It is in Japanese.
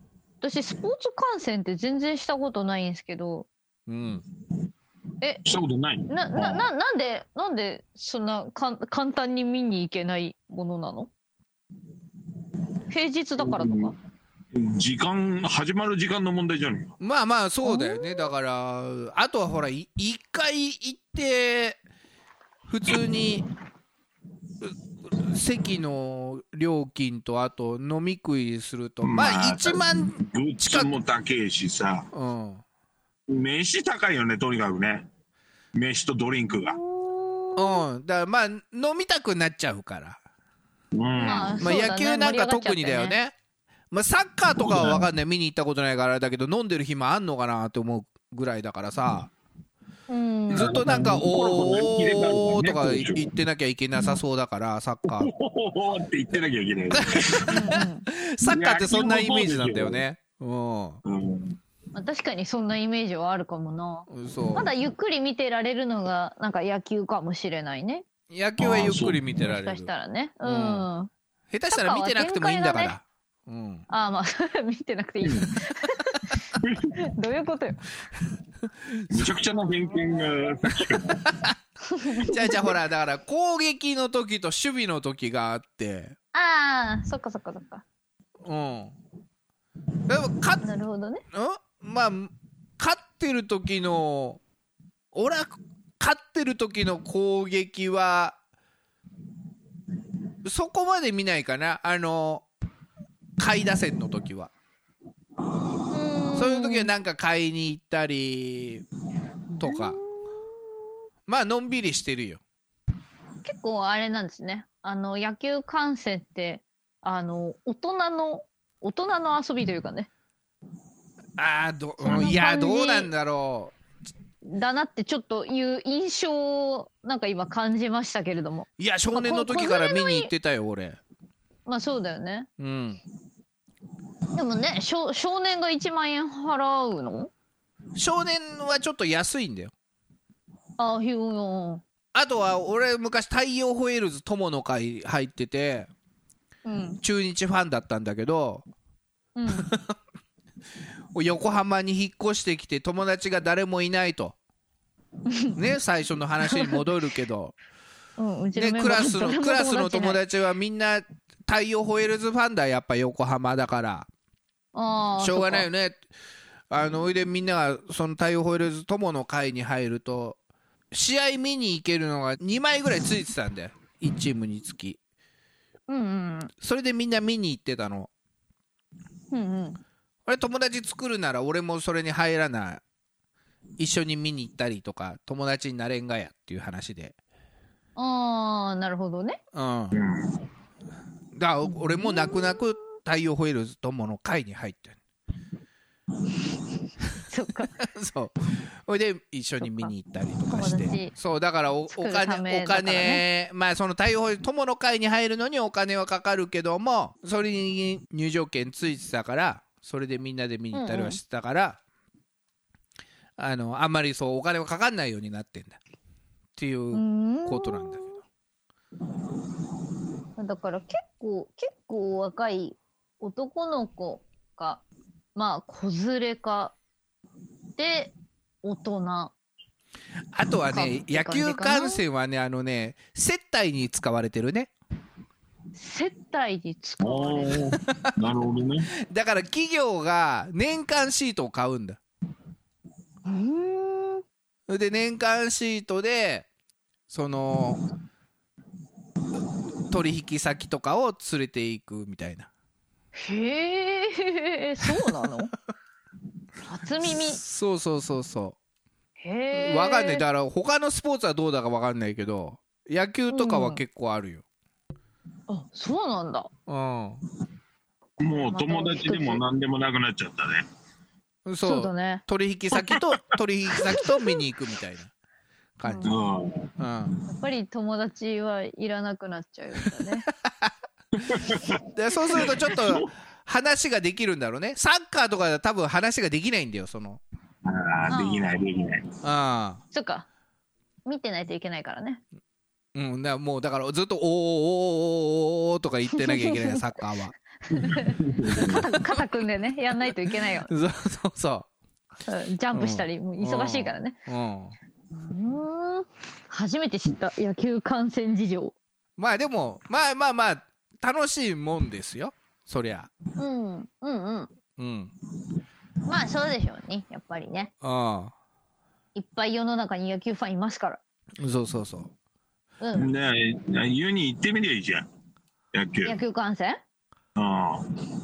私スポーツ観戦って全然したことないんですけどうんしたことないのななななんでなんでそんなかん簡単に見に行けないものなの平日だからとか時間始まる時間の問題じゃねえかまあまあそうだよねだからあとはほらい一回行って普通にうう席の料金とあと飲み食いするとまあまあ1万グッズも高えしさうん飯高いよねとにかくね飯とドリンクがうんだからまあ飲みたくなっちゃうからうん、まあまあそうだね野球なんか特にだよ盛り上がっちゃねまあサッカーとかは分かんない見に行ったことないからあれだけど飲んでる暇あんのかなって思うぐらいだからさ、うんずっとなんか「お入れ替わるからー」ねとか言ってなきゃいけなさそうだからサッカーほほほって言ってなきゃいけない。サッカーってそんなイメージなんだよねうんうん、まあ確かにそんなイメージはあるかもな。そうまだゆっくり見てられるのがなんか野球かもしれないね。野球はゆっくり見てられもしるかしたらね。うん。うんあ下手したら見てなくてもいいんだから、サッうんあーまあ それは見てなくていい。 どういうことよ。めちゃくちゃな偏見がさっきからじゃあじゃあほらだから攻撃の時と守備の時があってああそっかそっかそっか。うんでも勝なるほどね。うんまあ勝ってる時の俺は勝ってる時の攻撃はそこまで見ないかなあの下位打線の時はそういう時はなんか買いに行ったりとかまあのんびりしてるよ結構あれなんですね。あの野球観戦ってあの大人の大人の遊びというかね。あーど、んなうん、いや感じどうなんだろだなってちょっという印象をなんか今感じましたけれどもういや少年の時から見に行ってたよ俺まあそうだよねうんでもね少少年が1万円払うの少年はちょっと安いんだよあひゅーあとは俺昔太陽ホエールズ友の会入っててうん中日ファンだったんだけどうん横浜に引っ越してきて友達が誰もいないと ね最初の話に戻るけどうん うち のね、メンクバーラスの誰もクラスの友いない達はみんな太陽ホエールズファンだやっぱ横浜だからあーしょうがないよねあのおいでみんながその太陽ホエールズ友の会に入ると試合見に行けるのが2枚ぐらいついてたんだよ1チームにつきそっかうんそれでみんな見に行ってたのうんうんうん俺友達作るなら俺もそれに入らない一緒に見に行ったりとか友達になれんがやっていう話でああなるほど ねうんだから俺も泣く泣く太陽ホイールズ友の会に入ってるそっか そうほいで一緒に見に行ったりとかし友達てそうだからおお作るた金めおだから金ねまあその太陽ホイールズ友の会に入るのにお金はかかるけどもそれに入場券ついてたからそれでみんなで見に行ったりはしてたから、あのあんまりそうお金はかかんないようになってんだっていううーんことなんだけど、だから結構結構若い男の子かまあ子連れかで大人あとはねそ野っかって感じか球な観戦はねあのね接待に使われてるね接待に使あわれるーなるほどね。だから企業が年間シートを買うんだうーんで年間シートでその取引先とかを連れていくみたいなへえそうな の初耳そうそうそうそへうえわかんないだから他のスポーツはどうだかわかんないけど野球とかは結構あるよあそうなんだうん、もう友達でも何でもなくなっちゃったね。そそううだね取引先と 取引先と見に行くみたいな感じ、うん。うんやっぱり友達はいらなくなっちゃうんだ ねでそうするとちょっと話ができるんだろうねサッカーとかでは多分話ができないんだよそのああ、できない、できない。あそっか見てないといけないからねあうんだもうだからずっと「おーおーおーおーおーとか言ってなきゃいけないサッカーは肩肩組んでねやんないといけ ないよ そうそうそうんジャンプしたり、もう忙しいからねううんうーん初めて知った野球観戦事情まあでもまあまあまあ楽しいもんですよそりゃうんうんうんうんまあそうでしょうねやっぱりねあいっぱい世の中に野球ファンいますからあそうそうそううんねえ、湯に行ってみりゃいいじゃん。野球。野球観戦ああ。